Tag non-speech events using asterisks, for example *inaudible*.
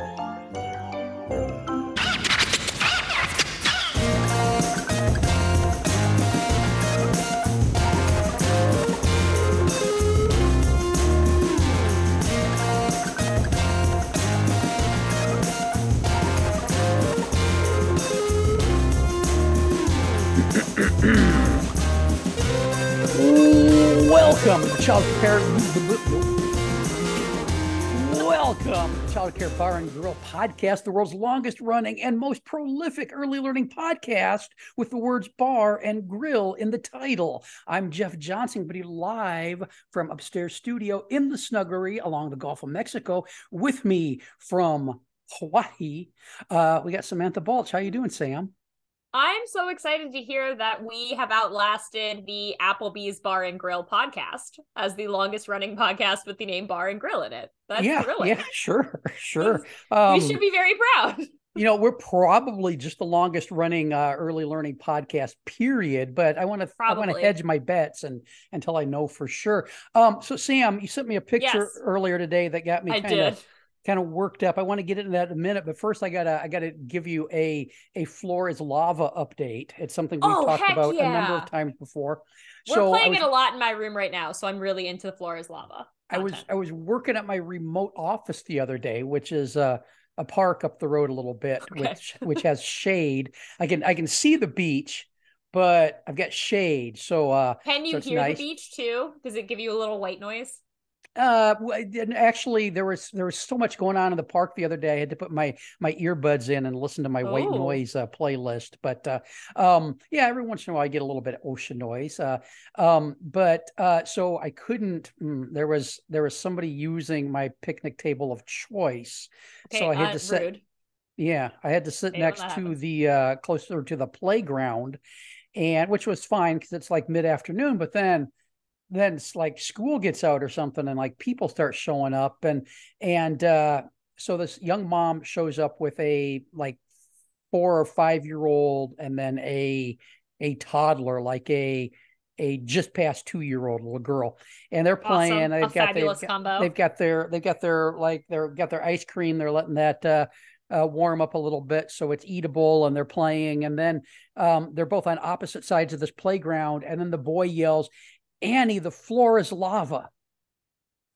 Welcome to Child Care. Welcome to Child Care Bar and Grill podcast, the world's longest running and most prolific early learning podcast with the words bar and grill in the title. I'm Jeff Johnson, but live from upstairs studio in the snuggery along the Gulf of Mexico with me from Hawaii. Uh, we got Samantha Balch. How you doing, Sam? I'm so excited to hear that we have outlasted the Applebee's Bar and Grill podcast as the longest running podcast with the name Bar and Grill in it. That's yeah, thrilling. yeah, sure, *laughs* sure. Um, we should be very proud. *laughs* You know, we're probably just the longest running uh, early learning podcast, period. But I want to, I want to hedge my bets and until I know for sure. Um, so Sam, you sent me a picture Yes. earlier today that got me kind of kind of worked up. I want to get into that in a minute, but first I gotta I gotta give you a a floor is lava update. It's something we've Oh, talked about a number of times before. We're so playing was, it a lot in my room right now, so I'm really into the floor is lava. I was. I was working at my remote office the other day, which is uh, a park up the road a little bit, Okay. which which has shade. I can I can see the beach, but I've got shade. So uh Can you so hear nice. the beach too? Does it give you a little white noise? Uh, actually, there was there was so much going on in the park the other day. I had to put my my earbuds in and listen to my white Oh. noise uh, playlist. But uh, um, yeah, every once in a while I get a little bit of ocean noise. Uh, um, but uh, so I couldn't. Mm, there was there was somebody using my picnic table of choice. Okay, so I had uh, to sit. rude. Yeah, I had to sit when next to happens. the uh closer to the playground and which was fine because it's like mid-afternoon, but then then it's like school gets out or something and like people start showing up and and uh so this young mom shows up with a like four or five year old and then a a toddler like a a just past two year old little girl and they're playing Awesome. they've A got they've combo. they've got their they've got their like they're got their ice cream they're letting that uh uh, warm up a little bit so it's eatable and they're playing and then um, they're both on opposite sides of this playground and then the boy yells annie the floor is lava.